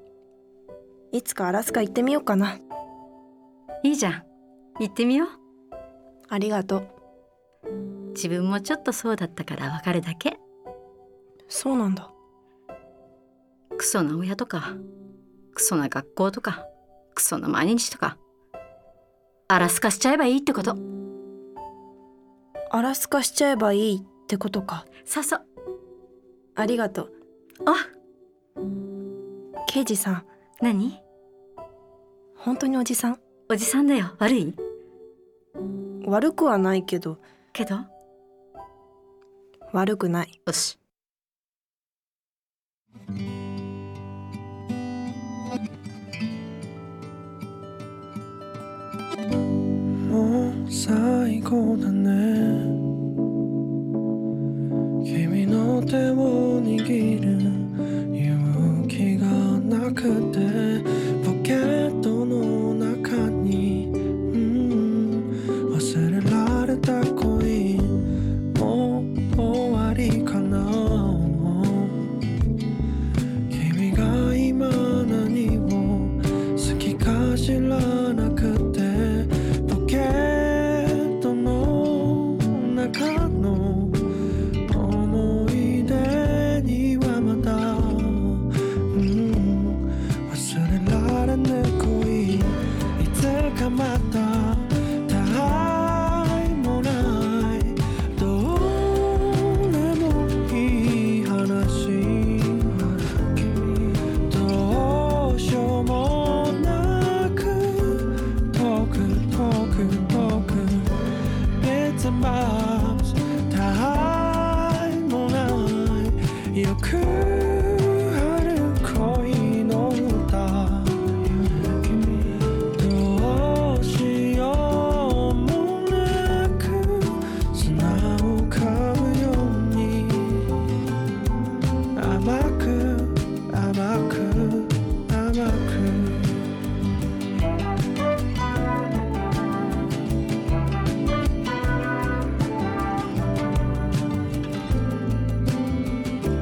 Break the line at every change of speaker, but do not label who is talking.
いつかアラスカ行ってみようかない
いじゃん行ってみよう
ありがとう
自分もちょっとそうだったからわかるだけ
そうなんだ
クソな親とかクソな学校とかクソな毎日とかアラスカしちゃえばいいってこと
アラスカしちゃえばいいってことか
さそ
ありがとう
あ
刑事さん
何
本当におじさん
おじさんだよ悪い
悪くはないけど
けど
悪くない
よし
もう最高だね君の手を握る勇気がなくてポケットの中に、うん、忘れられた恋もう終わりかな君が今何を好きか知らなくてポケットの中の思い出にはまだ、うん、忘れられぬ恋いつかまた他愛もないどうでもいい話どうしようもなく遠く遠く遠く It's about time もないよくある恋の歌どうしようもなく砂を噛むように甘く甘く甘く